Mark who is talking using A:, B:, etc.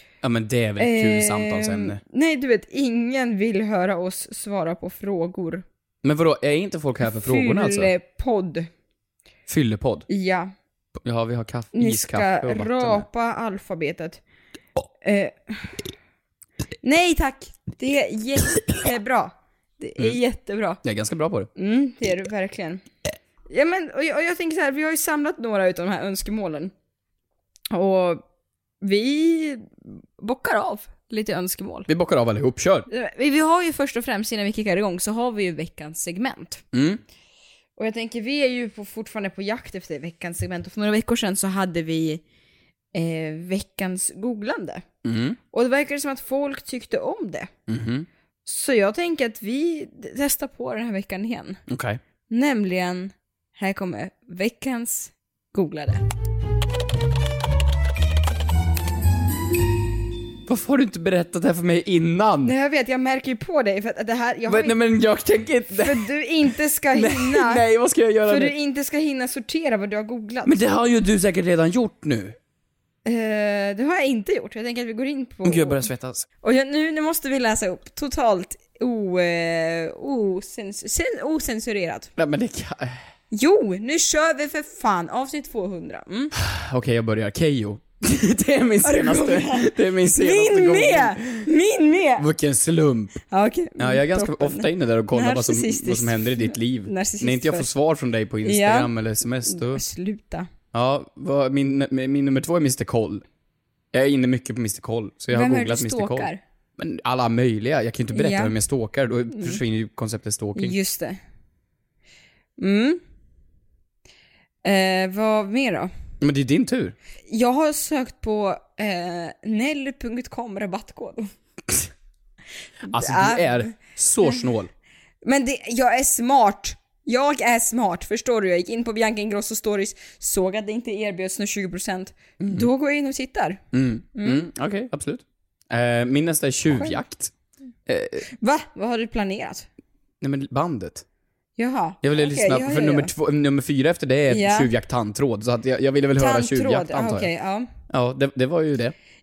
A: Ja men det är väl ett kul
B: Eh,
A: samtalsämne.
B: Nej, du vet, ingen vill höra oss svara på frågor.
A: Men vadå, är inte folk här för frågorna alltså?
B: Fyllepodd.
A: Fyllepodd?
B: Ja.
A: Ja, vi har kaffe,
B: Ni ska
A: iskaffe och vatten. där.
B: rapa alfabetet. Eh, nej tack! Det är jättebra. Det
A: Mm.
B: är jättebra.
A: Jag är ganska bra på det.
B: Mm, det är det verkligen. Ja, men, och, jag, och jag tänker så här, vi har ju samlat några utav de här önskemålen. Och vi bockar av lite önskemål.
A: Vi bockar av allihop, kör!
B: Eh, Vi, vi har ju först och främst, innan vi kickar igång, så har vi ju veckans segment.
A: Mm.
B: Och jag tänker, vi är ju på, fortfarande på jakt efter veckans segment. Och för några veckor sedan så hade vi eh, veckans googlande.
A: Mm.
B: Och det verkar som att folk tyckte om det.
A: Mhm.
B: Så jag tänker att vi testar på den här veckan igen.
A: Okej.
B: Nämligen, här kommer veckans googlade.
A: Varför har du inte berättat det här för mig innan?
B: Nej jag vet, jag märker ju på dig för att det här, jag har
A: Men, nej
B: inte,
A: men jag tänker inte...
B: för att du inte ska hinna,
A: Nej, nej, vad ska jag göra
B: för
A: nu?
B: du inte ska hinna sortera vad du har googlat.
A: Men det har ju du säkert redan gjort nu.
B: Eh, det har jag inte gjort, jag tänker att vi går in på...
A: Gud, jag börjar svettas.
B: Och jag, nu, nu måste vi läsa upp totalt o, eh, ocens, cen, ocensurerat.
A: Nej men det kan... eh,
B: Jo, nu kör vi för fan avsnitt 200. Mm.
A: Okej, jag börjar. Keyyo. det är min senaste... Det är min senaste
B: Min
A: gång.
B: med! Min med!
A: Vilken slump.
B: Ja, okej. Mm,
A: Ja, jag är ganska
B: Toppen.
A: ofta inne där och kollar vad som,
B: Narcissistiskt.
A: vad som händer i ditt liv.
B: Narcissist
A: När inte jag får
B: först.
A: svar från dig på Instagram eller sms, då...
B: Sluta.
A: Ja, vad, min, min nummer två är Mr. Koll. Jag är inne mycket på Mr. Koll, så jag
B: Vem
A: har
B: är det
A: googlat
B: du
A: Mr. Koll.
B: stalkar?
A: Men alla möjliga. Jag kan ju inte berätta
B: Ja. Mm.
A: vem jag stalkar, då försvinner ju konceptet stalking.
B: Just det. Mm. Eh, vad mer då?
A: Men det är din tur.
B: Jag har sökt på eh, nell.com rabattkod.
A: Alltså
B: Ah.
A: du är så
B: Mm.
A: snål.
B: Men det, jag är smart. Jag är smart, förstår du? Jag gick in på Bianca Ingrosso stories, såg att det inte erbjöds någon 20%. Då går jag in och tittar.
A: Mm. Mm. Okej, absolut. Eh, min nästa är tjuvjakt.
B: Va? Vad har du planerat?
A: Nej men bandet.
B: Jaha.
A: Jag ville
B: Okej,
A: lyssna,
B: ja,
A: för
B: ja,
A: nummer,
B: ja.
A: Två, nummer fyra efter det är
B: Ja.
A: tjuvjakt tandtråd, så att jag, jag ville väl höra
B: Tandtråd,
A: tjuvjakt
B: ah,
A: antar jag.
B: okej, ja.
A: Ja, det, det var ju det.